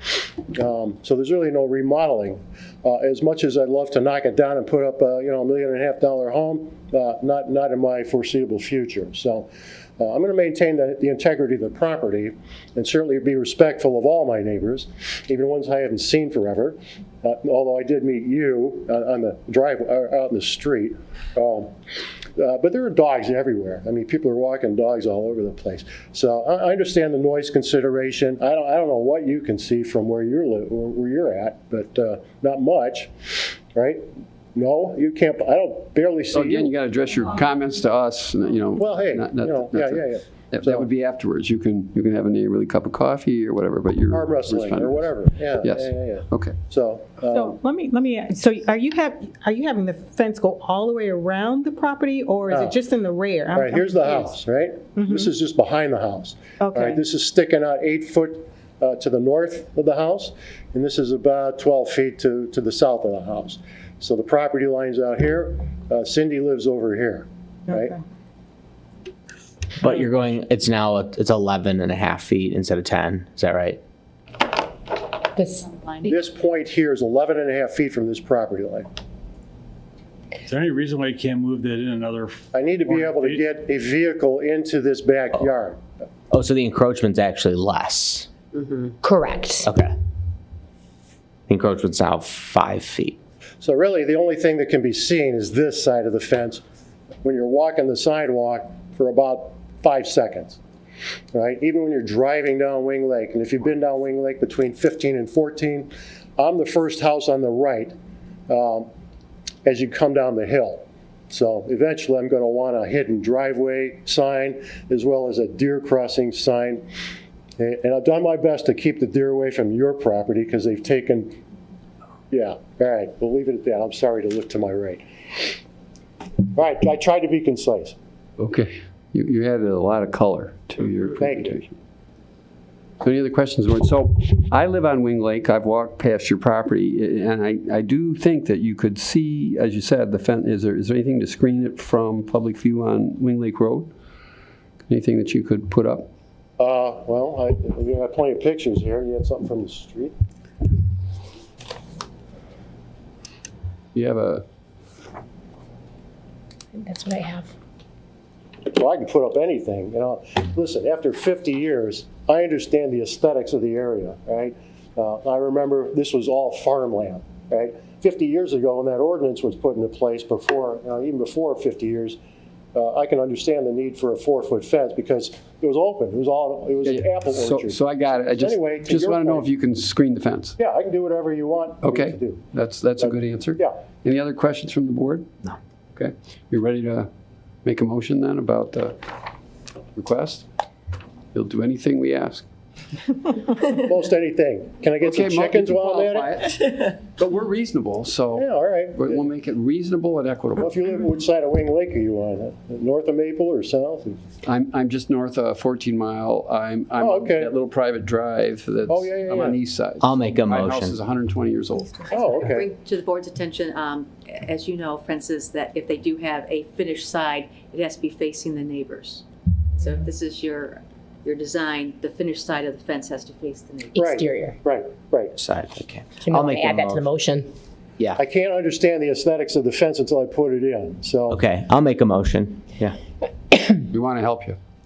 Um, So there's really no remodeling. Uh, As much as I'd love to knock it down and put up, a, you know, a million and a half dollar home, uh, not, not in my foreseeable future. So uh, I'm going to maintain the the integrity of the property and certainly be respectful of all my neighbors, even ones I haven't seen forever, uh, although I did meet you uh, on the drive, uh, out in the street. Um, uh, But there are dogs everywhere. I mean, people are walking dogs all over the place. So I I understand the noise consideration. I don't, I don't know what you can see from where you're, li- where where you're at, but uh, not much, right? No, you can't, I don't barely see So again, Oh, you you. got to address your comments to us, and, you know. Well, hey, not- you not- know, not yeah, to- yeah, yeah. That that would be afterwards. You can, you can have a neighborly cup of coffee or whatever, but you're. Arm wrestling or responding. whatever, yeah, yeah, Yes. yeah, yeah. Okay. So, um, So let me, let me, so are you have, are you having the fence go all the way around the property or is No. it just in the rear? all right, here's the house, right? This is just behind the house. All right, Okay. This is sticking out eight foot uh, to the north of the house, and this is about 12 feet to, to the south of the house. So the property line's out here, uh, Cindy lives over here, right? But you're going, it's now, it's 11 and a half feet instead of 10. Is that right? This, This point here is 11 and a half feet from this property line. Is there any reason why you can't move that in another? I need to be Or able to eight. get a vehicle into this backyard. Oh, so the encroachment's actually less. correct. Okay. The encroachment's now five feet. So really, the only thing that can be seen is this side of the fence when you're walking the sidewalk for about five seconds, right? Even when you're driving down Wing Lake, and if you've been down Wing Lake between 15 and 14, I'm the first house on the right um, as you come down the hill. So eventually, I'm going to want a hidden driveway sign as well as a deer crossing sign. And and I've done my best to keep the deer away from your property because they've taken yeah, all right, we'll leave it at that. I'm sorry to look to my right. All right, I tried to be concise. Okay. You, you added a lot of color to your Thank you. presentation. So any other questions? Warren? So I live on Wing Lake. I've walked past your property, a- and I, I do think that you could see, as you said, the fence. Is there, is there anything to screen it from public view on Wing Lake Road? Anything that you could put up? Uh, well, I, we got plenty of pictures here. You had something from the street? You have a, That's what I have. Well, I can put up anything, you know. Listen, after 50 years, I understand the aesthetics of the area, right? Uh, I remember this was all farmland, right? 50 years ago, when that ordinance was put into place before, you know, even before 50 years, uh, I can understand the need for a four-foot fence because it was open, it was all, it was an apple so, orchard. so I got it. I just, Anyway, to just your want to know point- if you can screen the fence. Yeah, I can do whatever you want me to Okay, do. that's, that's a good answer. Yeah. Any other questions from the board? No. Okay, you ready to make a motion then about the request? You'll do anything we ask. Most anything. Can I get some Okay, Mo, you chickens can while I'm qualify at it? it. But we're reasonable, Yeah, so all right. we'll Well, make it reasonable and equitable. if you live, which side of Wing Lake are you on? North of Maple or south? I'm, I'm just north of 14 Mile. I'm, I'm Oh, on okay. that little private drive that's, Oh, yeah, yeah, I'm on the yeah. east side. I'll make a My house motion. is 120 years old. Oh, okay. bring to the board's attention, um, as you know, Francis, that if they do have a finished side, it has to be facing the neighbors. So if this is your, your design, the finished side of the fence has to face the neighbor. Right. Exterior. Right, right. Side, okay. Can I'll we make a add that to the motion. motion? Yeah. I can't understand the aesthetics of the fence until I put it in, so. Okay, I'll make a motion. Yeah. We want to help you.